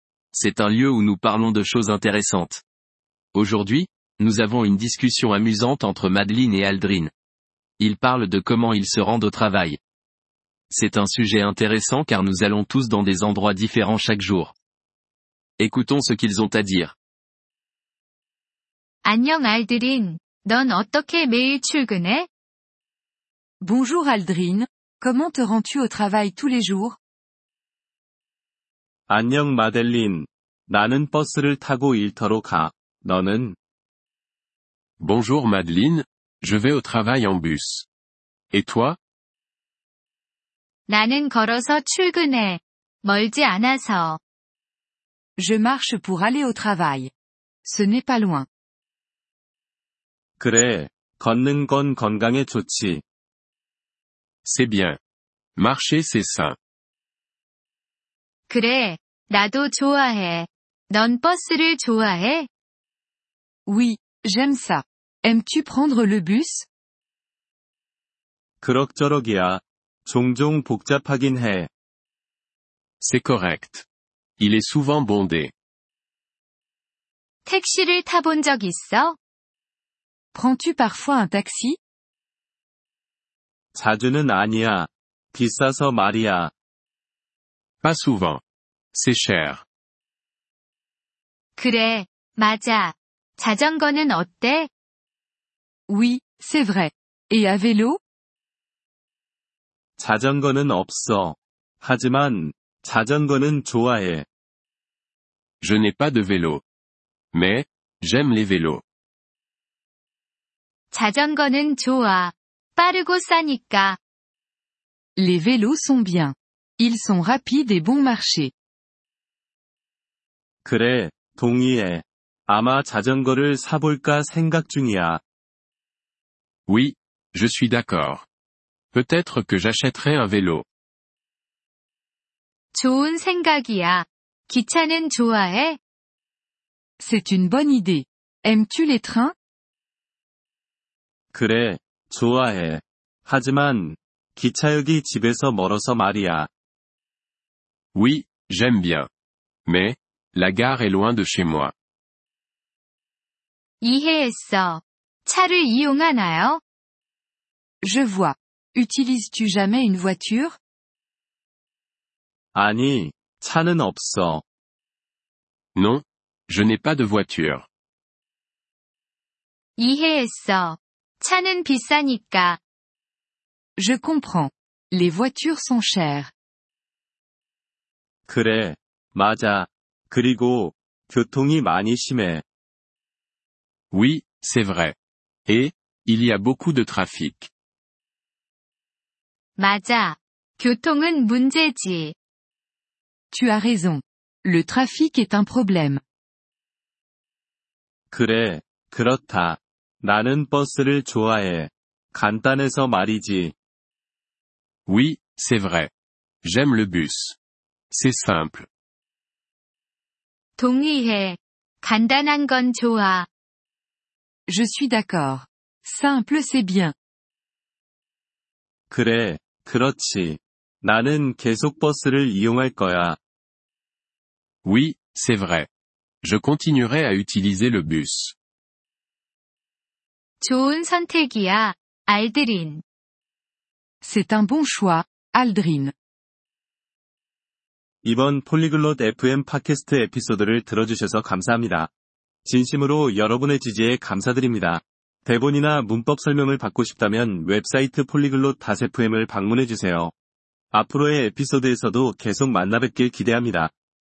C'est un lieu où nous parlons de choses intéressantes. Aujourd'hui, nous avons une discussion amusante entre Madeleine et Aldrin. Ils parlent de comment ils se rendent au travail. C'est un sujet intéressant car nous allons tous dans des endroits différents chaque jour. Écoutons ce qu'ils ont à dire. 안녕 알드린. 넌 어떻게 매일 출근해? Bonjour Aldrin, comment te rends-tu au travail tous les jours 안녕 마델린. 나는 버스를 타고 일터로 가. 너는? Bonjour Madeleine, je vais au travail en bus. Et toi? 나는 걸어서 출근해. 멀지 않아서. Je marche pour aller au travail. Ce n'est pas loin. 그래. 걷는 건 건강에 좋지. C'est bien. Marcher c'est sain. 그래. 나도 좋아해. 넌 버스를 좋아해? Oui, j'aime ça. Aimes-tu prendre le bus 그럭저럭이야. 종종 복잡하긴 해. C'est correct. Il est souvent bondé. 택시를 타본 적 있어? Prends-tu parfois un taxi 자주는 아니야. 비싸서 말이야. Pas souvent. C'est cher. 그래. 맞아. 자전거는 어때? Oui, c'est vrai. Et à vélo 자전거는 없어. 하지만, 자전거는 좋아해. Je n'ai pas de vélo. Mais, j'aime les vélos. 자전거는 좋아. 빠르고 싸니까. Les vélos sont bien. Ils sont rapides et bon marché. 그래, 동의해. 아마 자전거를 사볼까 생각 중이야. Oui, je suis d'accord. Peut-être que j'achèterai un vélo. 좋은 생각이야. 기차는 좋아해? C'est une bonne idée. Aimes-tu les trains 그래, 좋아해. 하지만, 기차역이 집에서 멀어서 말이야. Oui, j'aime bien. Mais, la gare est loin de chez moi. 이해했어. 차를 이용하나요? Je vois. Utilises-tu jamais une voiture 아니, 차는 없어. Non, je n'ai pas de voiture. 이해했어. 차는 비싸니까. Je comprends. Les voitures sont chères. 그래, 맞아. 그리고, 교통이 많이 심해. Oui, c'est vrai. Et, il y a beaucoup de trafic. 맞아. 교통은 문제지. Tu as raison. Le trafic est un problème. 그래, 그렇다. 나는 버스를 좋아해. 간단해서 말이지. Oui, c'est vrai. J'aime le bus. C'est simple. 동의해. 간단한 건 좋아. Je suis d'accord. Simple c'est bien. 그래, 그렇지. 나는 계속 버스를 이용할 거야. Oui, c'est vrai. Je continuerai à utiliser le bus. 좋은 선택이야. 알드린. C'est un bon choix, Aldrin. 이번 폴리글롯 FM 팟캐스트 에피소드를 들어주셔서 감사합니다. 진심으로 여러분의 지지에 감사드립니다. 대본이나 문법 설명을 받고 싶다면 웹사이트 폴리글롯 FM을 방문해주세요. 앞으로의 에피소드에서도 계속 만나뵙길 기대합니다.